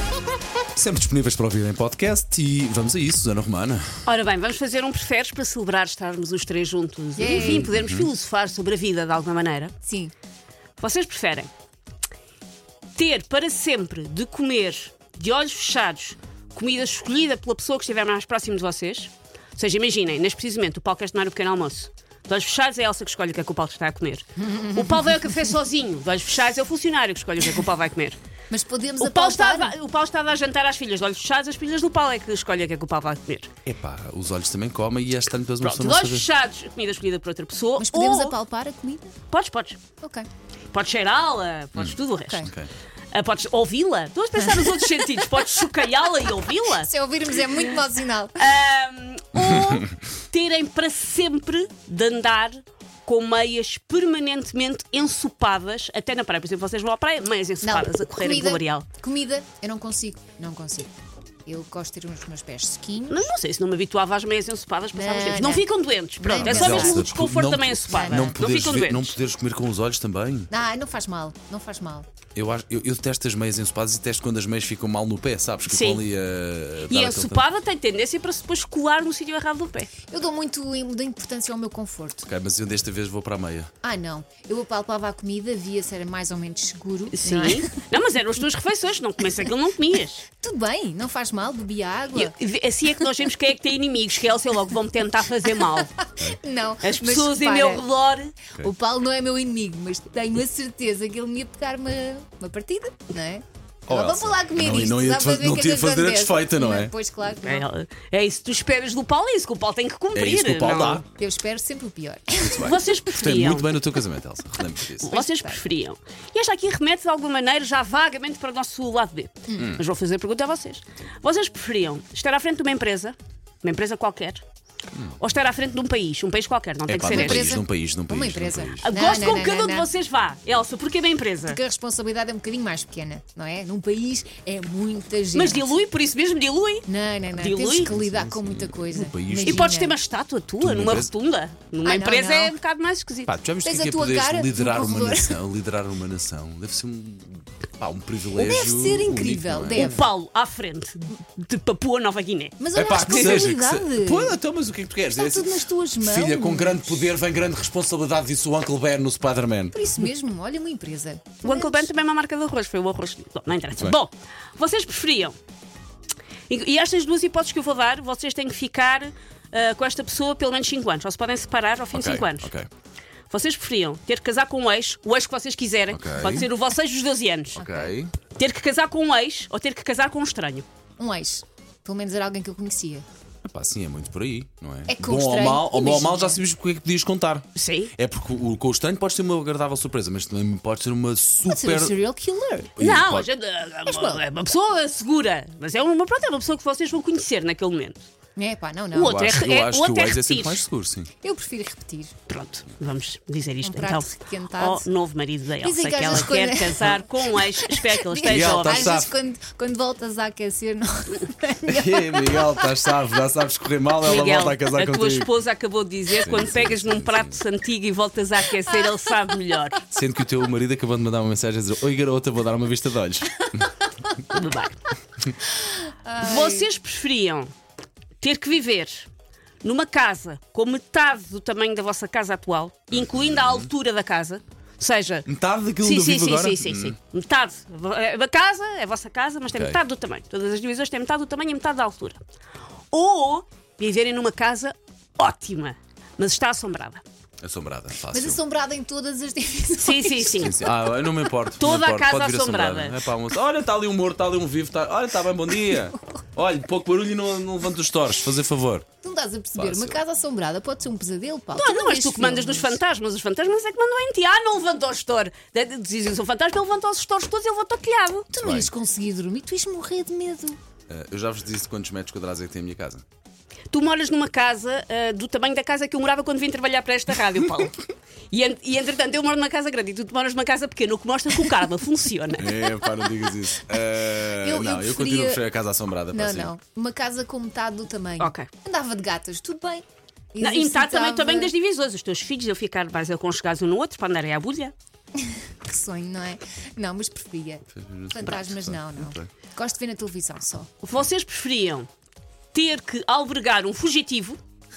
Sempre disponíveis para ouvir em podcast e vamos a isso, Susana Romana. Ora bem, vamos fazer um preferes para celebrar estarmos os três juntos e, enfim, podermos filosofar sobre a vida de alguma maneira. Sim. Vocês preferem ter para sempre de comer, de olhos fechados, comida escolhida pela pessoa que estiver mais próximo de vocês? Ou seja, imaginem, neste precisamente, o Paulo quer tomar o pequeno almoço. De olhos fechados é a Elsa que escolhe o que é que o Paulo está a comer. O Paulo vai ao café sozinho. De olhos fechados é o funcionário que escolhe o que é que o Paulo vai comer. Mas podemos O Paulo, apontar- está a, o Paulo está a dar jantar às filhas de olhos fechados, as filhas do Paulo é que escolhem o que é que o Paulo vai comer. Epá, os olhos também comem e este ano depois uma Pronto, pessoa de não olhos sabe. fechados, comida escolhida por outra pessoa. Mas podemos ou... apalpar a comida? Podes, podes. Ok. Podes cheirá-la, podes tudo o resto. Ok. Hum, Ok. Ah, podes ouvi-la. Estou a pensar nos outros sentidos. Podes chocalhá-la e ouvi-la. Se ouvirmos é muito mau sinal. Ah, Ahm, ou terem para sempre de andar com meias permanentemente ensopadas, até na praia. Por exemplo, vocês vão à praia, meias ensopadas a correrem pelo areal. Comida, eu não consigo. Não consigo. Eu gosto de ter os meus pés sequinhos. Mas não sei se não me habituava às meias ensopadas, passava os Não, tempos. Não não. ficam doentes. Pronto, Não, é só não. mesmo Elsa, o desconforto não- da meia ensopada. Não Não, um poderes, ficam ver- não doentes. poderes comer com os olhos também. Ah, não faz mal. Não faz mal. Eu, acho, eu, eu detesto as meias ensopadas e detesto quando as meias ficam mal no pé, sabes? Que Sim. ficam ali a. E é dar a aquele- ensopada tem tendência para se depois colar no sítio errado do pé. Eu dou muito im- da importância ao meu conforto. Ok, mas eu desta vez vou para a meia. Ah, não. Eu apalpava a comida, via se era mais ou menos seguro. Sim. não é? Não, mas eram as tuas refeições, não comesse aquilo, não comias. Tudo bem, não faz mal, bebi água. E- e- assim é que nós vemos quem é que tem inimigos, que é o seu logo vão me tentar fazer mal. Não, As mas pessoas em repara, meu redor. O Paulo não é meu inimigo, mas tenho a certeza que ele me ia pegar uma, uma partida, não é? Oh, Agora Elsa, vamos lá comer não- isto. não ia só te- para ver o não que é te ia que fazer a acontece. desfeita, não é? Pois claro que não. É, é isso que tu esperas do Paulo, é isso que o Paulo tem que cumprir. É isso que o Paulo não? dá. Eu espero sempre o pior. Portanto, Vocês preferiam. muito bem no teu casamento, Elsa. Relembro-te disso. Vocês preferiam. E esta aqui remete de alguma maneira já vagamente para o nosso lado B. Hum. Mas vou fazer a pergunta a vocês. Vocês preferiam estar à frente de uma empresa, uma empresa qualquer, ou estar à frente de um país, um país qualquer, não tem Hum. Epá, que ser num este. país, num país, num país. Uma num empresa. país. Ah, Não, Gosto não, com não, cada um não. de vocês vá. Elsa, porque é uma empresa. Porque a responsabilidade é um bocadinho mais pequena, não é? Num país é muita gente. Mas dilui, por isso mesmo, dilui. Não, não, não. Dilui? Temos que lidar com muita coisa. Um país. Imagina. E podes ter uma estátua é. Tu, tua numa numa empresa- rotunda. Numa Ah, não, empresa é não. um bocado mais esquisito. Pá, tu já viste o Tens que é a tua poderes cara no liderar uma corredor. nação? Liderar uma nação deve ser um, pá, um privilégio. Deve ser único, incrível, não é? deve. O Paulo à frente de Papua Nova Guiné. Mas É olha a pá, que seja. Que responsabilidade. se... Pô, então, mas o que é que tu queres? Está tudo nas tuas mãos. Filha, com grande poder vem grande responsabilidade, disse o Uncle Ben no Spider-Man. Por isso mesmo, olha uma empresa. O Uncle Ben também é uma marca de arroz, foi o arroz. Bom, não interessa. Bem. Bom, vocês preferiam. E, e estas duas hipóteses que eu vou dar, vocês têm que ficar ah, com esta pessoa pelo menos 5 anos. Ou se podem separar ao fim de Ok, 5 anos. ok. Vocês preferiam ter que casar com um ex, o ex que vocês quiserem, Ok. pode ser o vosso ex dos 12 anos. Ok. Ter que casar com um ex ou ter que casar com um estranho. Um ex. Pelo menos era alguém que eu conhecia. Epá, sim, é muito por aí, não é? É com Bom ou estranho, mal, ao bom ou mal imagina. já sabes o que é que podias contar. Sim. É porque o, com o estranho pode ser uma agradável surpresa, mas também pode ser uma Pode ser super. um serial killer. Ih, Não, pode- a gente- é uma, é uma pessoa segura, mas é uma, pronto, é uma pessoa que vocês vão conhecer naquele momento. É um pá, não, O não. Eu outro é- acho, eu é- acho outro que o é ex é sempre repetir. mais seguro, sim. Eu prefiro repetir. Pronto, vamos dizer isto Um prato então requentado. ao novo marido da Elsa, Dizem que, que às ela vezes quer quando- casar com um ex, espero que ele Às esteja Miguel, tá ótimo. estás vezes safe. quando, quando voltas a aquecer, não. Ei, Miguel, estás salvo, já sabes correr mal, ela Miguel, volta a casar tua contigo. esposa acabou de dizer, quando pegas num prato antigo e voltas a aquecer, ele sabe melhor. Sendo que o teu marido acabou de mandar uma mensagem a dizer: Oi garota, vou dar uma vista de olhos. Tudo bem. Vocês preferiam ter que viver numa casa com metade do tamanho da vossa casa atual, incluindo a altura da casa, ou seja, Metade daquilo Sim, que eu sim, vivo sim, agora? Hum. sim, sim, sim. Metade. É A casa é a vossa casa, mas tem Ok. metade do tamanho. Todas as divisões têm metade do tamanho e metade da altura. Ou viverem numa casa ótima, mas está assombrada. Assombrada, fácil. assim, Mas assombrada em todas as divisões. Sim, sim, sim. Sim, Ah, eu não me importo. Toda não me a importo. casa Pode vir assombrada. É pá, moço. Olha, está ali um morto, está ali um vivo. Tá... Olha, está bem, bom dia. Olha, pouco barulho e não, não levanta os torres, fazer favor. Tu não estás a perceber. Fácil. Uma casa assombrada pode ser um pesadelo, Paulo. Ah, Não, não és vês tu que mandas nos filmes. fantasmas. Os fantasmas é que mandam em ti. Ah, não levantou o gestor. Dizem-se o fantasma, ele levantou os gestores todos e levantou o telhado. Tu não Bem. ias conseguir dormir, tu ias morrer de medo. Ah, eu já vos disse quantos metros quadrados é que tem a minha casa. Tu moras numa casa ah, do tamanho da casa que eu morava quando vim trabalhar para esta rádio, Paulo. E, en- e entretanto, eu moro numa casa grande e tu moras numa casa pequena, o que mostra que o karma funciona. É, pá, não digas isso. Ah, Eu- eu não, eu, preferia- continuo a preferir a casa assombrada. pá, Não, sim. É. não. Uma casa com metade do tamanho. Ok. Andava de gatas, tudo bem. Não, e metade também Exercitava- o tamanho das divisões. Os teus filhos iam ficar mais aconchegados um no outro para andarem à bulha. Que sonho, não é? Não, mas preferia. assim. Fantasmas não, não. Gosto de ver na televisão só. Vocês preferiam ter que albergar um fugitivo,